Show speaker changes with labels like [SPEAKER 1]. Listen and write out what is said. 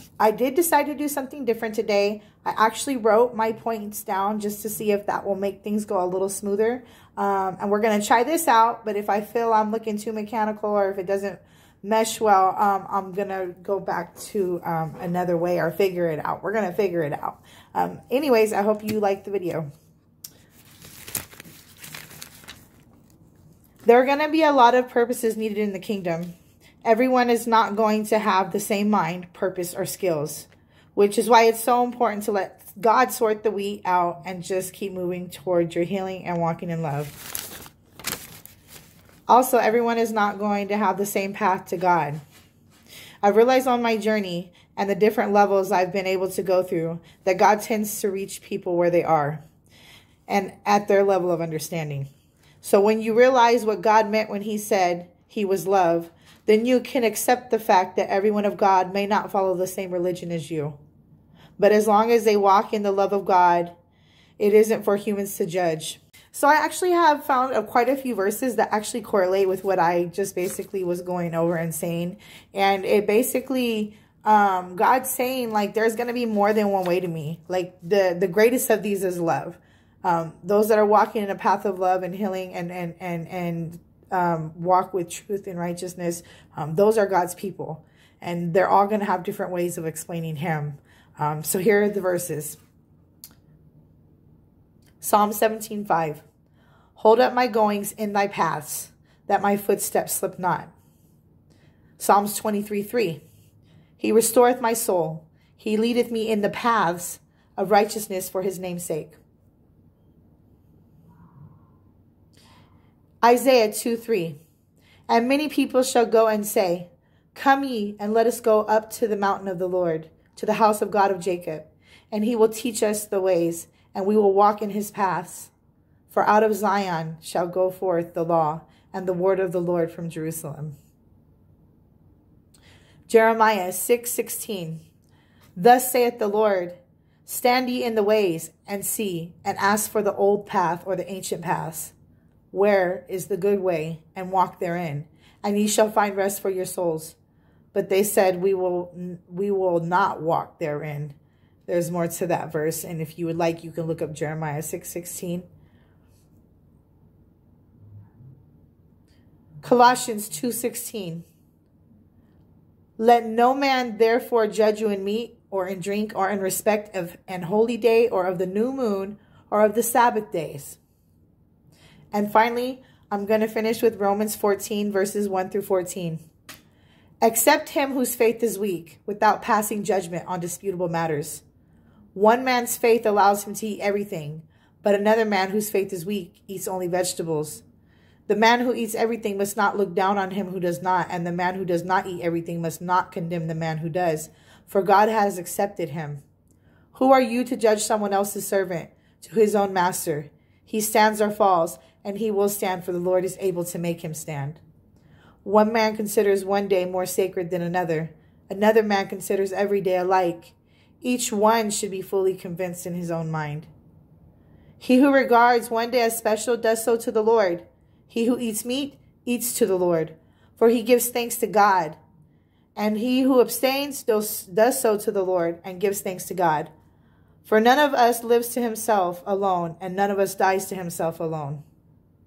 [SPEAKER 1] I did decide to do something different today. I actually wrote my points down just to see if that will make things go a little smoother. Um, and we're going to try this out, but if I feel I'm looking too mechanical or if it doesn't mesh well, um, I'm going to go back to um, another way or figure it out. We're going to figure it out. Um, anyways, I hope you like the video. There are going to be a lot of purposes needed in the kingdom. Everyone is not going to have the same mind, purpose, or skills, which is why it's so important to let God sort the wheat out and just keep moving towards your healing and walking in love. Also, everyone is not going to have the same path to God. I've realized on my journey and the different levels I've been able to go through that God tends to reach people where they are and at their level of understanding. So when you realize what God meant when he said he was love, then you can accept the fact that everyone of God may not follow the same religion as you. But as long as they walk in the love of God, it isn't for humans to judge. So I actually have found a, quite a few verses that actually correlate with what I just basically was going over and saying. And it basically, um, God's saying like, there's going to be more than one way to me. Like the, the greatest of these is love. Um, those that are walking in a path of love and healing and, and, and, and, um, walk with truth and righteousness. Um, those are God's people and they're all going to have different ways of explaining him. Um, so here are the verses. Psalm 17:5. Hold up my goings in thy paths, that my footsteps slip not. Psalms 23:3. He restoreth my soul. He leadeth me in the paths of righteousness for his name's sake. Isaiah 2 3. And many people shall go and say, Come ye, and let us go up to the mountain of the Lord, to the house of God of Jacob, and he will teach us the ways, and we will walk in his paths. For out of Zion shall go forth the law and the word of the Lord from Jerusalem. Jeremiah 6 Thus saith the Lord, Stand ye in the ways, and see, and ask for the old path or the ancient paths. Where is the good way, and walk therein, and ye shall find rest for your souls. But they said, We will, we will not walk therein. There's more to that verse. And if you would like, you can look up Jeremiah 6 16. Colossians 2 16. Let no man therefore judge you in meat or in drink or in respect of an holy day or of the new moon or of the Sabbath days. And finally, I'm going to finish with Romans 14, verses 1 through 14. Accept him whose faith is weak, without passing judgment on disputable matters. One man's faith allows him to eat everything, but another man whose faith is weak eats only vegetables. The man who eats everything must not look down on him who does not, and the man who does not eat everything must not condemn the man who does, for God has accepted him. Who are you to judge someone else's servant to his own master? He stands or falls, and he will stand, for the Lord is able to make him stand. One man considers one day more sacred than another. Another man considers every day alike. Each one should be fully convinced in his own mind. He who regards one day as special does so to the Lord. He who eats meat eats to the Lord, for he gives thanks to God. And he who abstains does, does so to the Lord and gives thanks to God. For none of us lives to himself alone, and none of us dies to himself alone.